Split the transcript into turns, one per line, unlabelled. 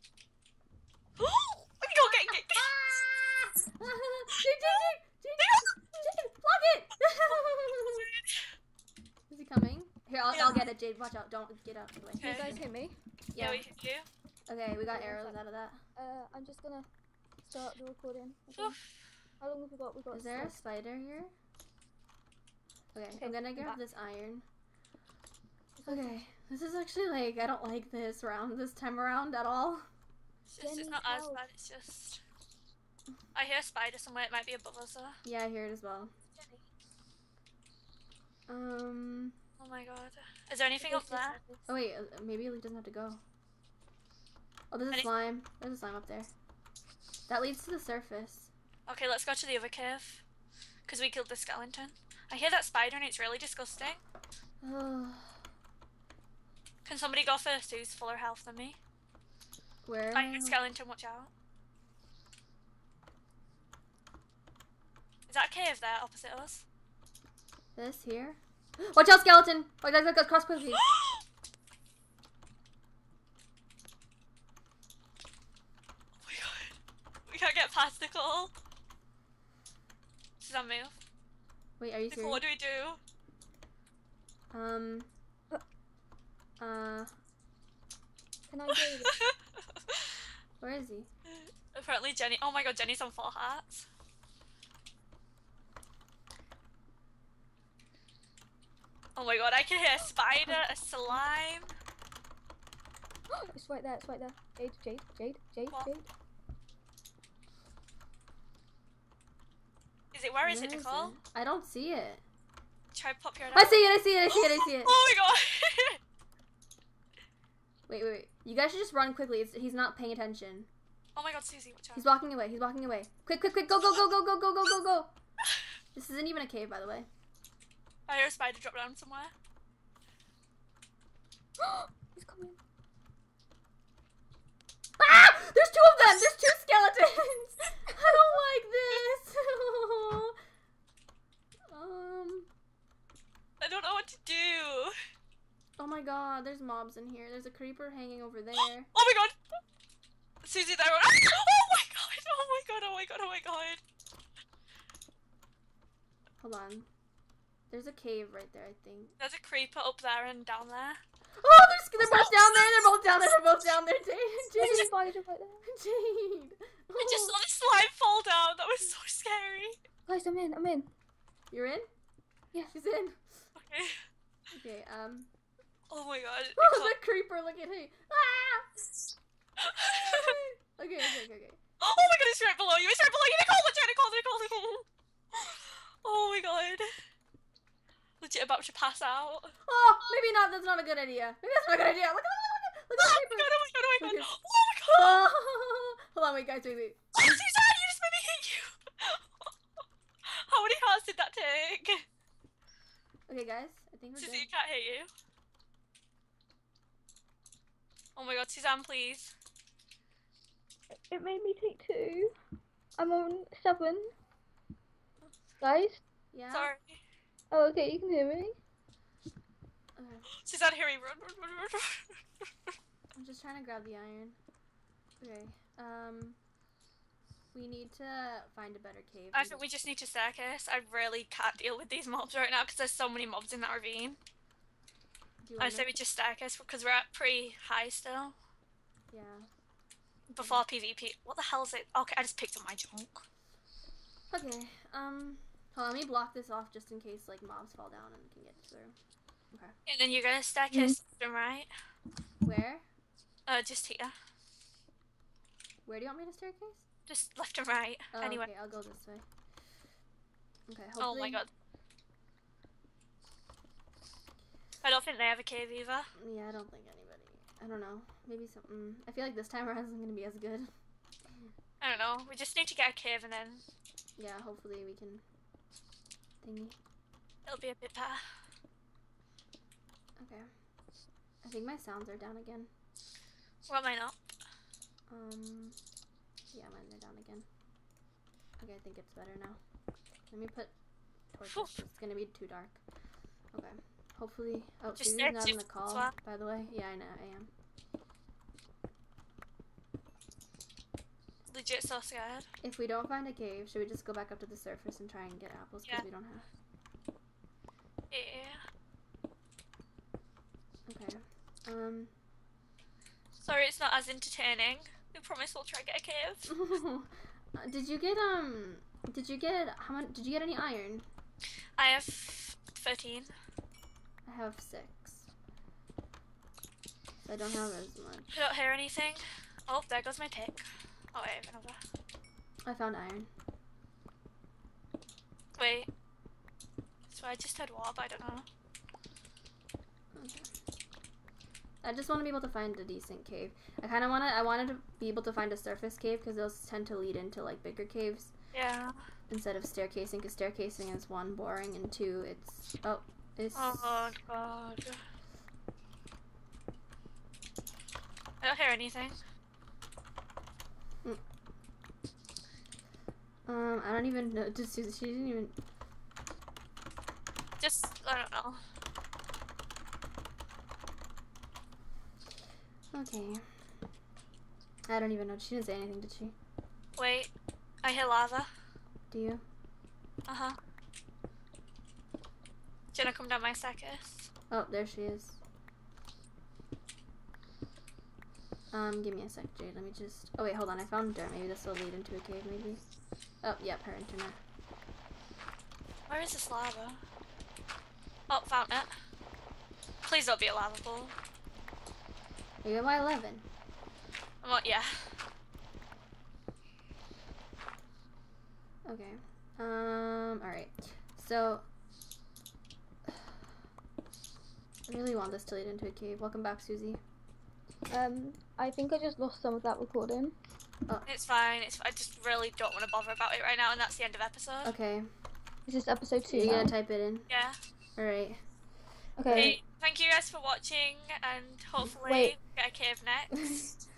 Oh, go get get. get.
Jade, Jade, Jade, Jade, Jade, it! Is he coming? Here, I'll, I'll get it, Jade. Watch out. Don't get out of the way.
Can you guys hear me?
Yeah, we can do.
Okay, we got arrows out of that.
Uh, I'm just gonna start the recording. Okay. How long have we got? We got.
Is there a
like-
spider here? Okay,
Okay,
I'm gonna grab this iron. Okay, this is actually like I don't like this round this time around at all.
It's, just, it's
Jenny's
not as
house.
bad. It's just. I hear a spider somewhere. It might be above us though.
Yeah, I hear it as well. Um.
Oh my god. Is there anything up there?
Oh wait, uh, maybe it doesn't have to go. Oh, there's a
Any-
slime. There's a slime up there. That leads to the surface.
Okay, let's go to the other cave. Because we killed the skeleton. I hear that spider and it's really disgusting. Can somebody go first who's fuller health than me?
Where?
I hear skeleton, watch out. Is that a cave there opposite us?
This here. Watch out, skeleton! Oh, that's like cross quickly.
Oh my god. We can't get past Nicole. Does that move?
Wait, are you
Nicole, what do we do?
Um. Uh,
Can I do
where is he?
Apparently Jenny. Oh my god, Jenny's on full hearts. Oh my god, I can hear a spider, a slime.
it's right there. It's right there. Jade, Jade, Jade, Jade,
What?
Jade.
Is it? Where is it,
Where
Nicole?
I don't see it.
Try pop your
I see it! I see it! I see it! I see it!
Oh my god.
Wait, wait, wait. You guys should just run quickly. It's, he's not paying attention.
oh my god, Susie, watch out.
He's walking away. He's walking away. Quick, quick, quick! Go, go, go, go, go, go, go, go, go! This isn't even a cave, by the way.
I hear a spider drop down somewhere.
He's coming.
Ah! There's two of them. There's two skeletons. I don't like this. um.
I don't know what to do.
Oh my god. There's mobs in here. There's a creeper hanging over there.
Oh my god. Susie, there. Oh my god. Oh my god. Oh my god. Oh my god.
Hold on. There's a cave right there. I think.
There's a creeper up there and down there.
Oh, they're, they're both down there. They're both down there. They're both down there. Jade.
There's a
Jade.
spider right.
Jade.
I just
Oh.
saw the slime fall down. That was so scary.
Guys, I'm in. I'm in.
You're in.
Yeah.
She's in.
Okay.
Okay. Um.
Oh my god.
Oh, the creeper! Look at him. Ah! Okay. Okay. Okay. Okay.
oh my god, it's right below you. It's right below you. Nicole, watch out. Nicole, Nicole, Nicole. Oh my god. Legit about to pass out.
Oh, maybe not. That's not a good idea. Maybe that's not a good idea. Look at look at look at look
Oh my god, oh my god, oh my god.
Okay.
Oh my god.
Oh, hold on, wait, guys, wait, wait.
Oh, Suzanne, you just made me hit you. How many hearts did that take?
Okay, guys, I think we're
Susie, you
good.
can't hit you. Oh my god, Suzanne, please.
It made me take two. I'm on seven. Guys?
Yeah.
Sorry.
Oh, okay, you can hear me.
Okay.
Suzanne, hurry, run, run, run, run, run.
I'm just trying to grab the iron. Okay. Um. We need to find a better cave.
I think we just need to staircase. I really can't deal with these mobs right now because there's so many mobs in that ravine.
Do you
I
wanna-
say we just staircase because we're at pretty high still.
Yeah.
Before PvP. What the hell is it? Okay, I just picked up my junk.
Okay. Um. Hold on, let me block this off just in case like mobs fall down and can get through. Okay.
And then you're gonna staircase left and right.
Where?
Uh, just here.
Where do you want me to staircase?
Just left and right.
Oh,
anyway.
okay, I'll go this way. Okay, hopefully.
Oh my god. I don't think they have a cave either.
Yeah, I don't think anybody. I don't know. Maybe something. I feel like this time around isn't gonna be as good.
I don't know. We just need to get a cave and then
Yeah, hopefully we can. Thingy.
it'll be a bit better.
Okay. I think my sounds are down again.
Well, might not.
Um. Yeah, mine are down again. Okay, I think it's better now. Let me put torches. It's gonna be too dark. Okay. Hopefully. Oh,
Just
Susie's
there
not in the call,
well.
by the way. Yeah, I know. I am.
Legit so scared.
If we don't find a cave, should we just go back up to the surface and try and get apples? Because
Yeah.
we don't have.
Yeah.
Okay. Um.
Sorry, it's not as entertaining. We promise we'll try to get a cave.
Uh, did you get um? Did you get how much? Did you get any iron?
I have 13.
I have six. So I don't have as much.
I don't hear anything. Oh, there goes my tick. Oh, wait, I have another.
I found iron.
Wait. So I just heard water, but I don't know.
Okay. I just want to be able to find a decent cave. I kind of want to. I wanted to be able to find a surface cave because those tend to lead into like bigger caves
Yeah.
instead of staircasing. Because staircasing is one boring and two it's oh it's
Oh god. I don't hear anything.
um I don't even know. Just she she didn't even.
Just, I don't know.
Okay. I don't even know. She didn't say anything, did she?
Wait. I hear lava.
Do you?
Uh huh. Wanna come down my staircase?
Oh, there she is. Um, give me a sec, Jade. Let me just. Oh wait, hold on. I found dirt. Maybe this will lead into a cave. Maybe. Oh, yep, her internet.
Where is this lava? Oh, found it. Please don't be a lava pool.
Are you at Y11?
I'm not, yeah.
Okay. Um. All right. So. I really want this to lead into a cave. Welcome back, Susie.
Um, I think I just lost some of that recording.
It's fine. It's. I just really don't want to bother about it right now, and that's the end of episode.
Okay.
Is this episode two
You're
now?
gonna type it in.
Yeah.
All right.
Okay.
Okay. Thank you guys for watching, and hopefully
Wait.
get a cave next.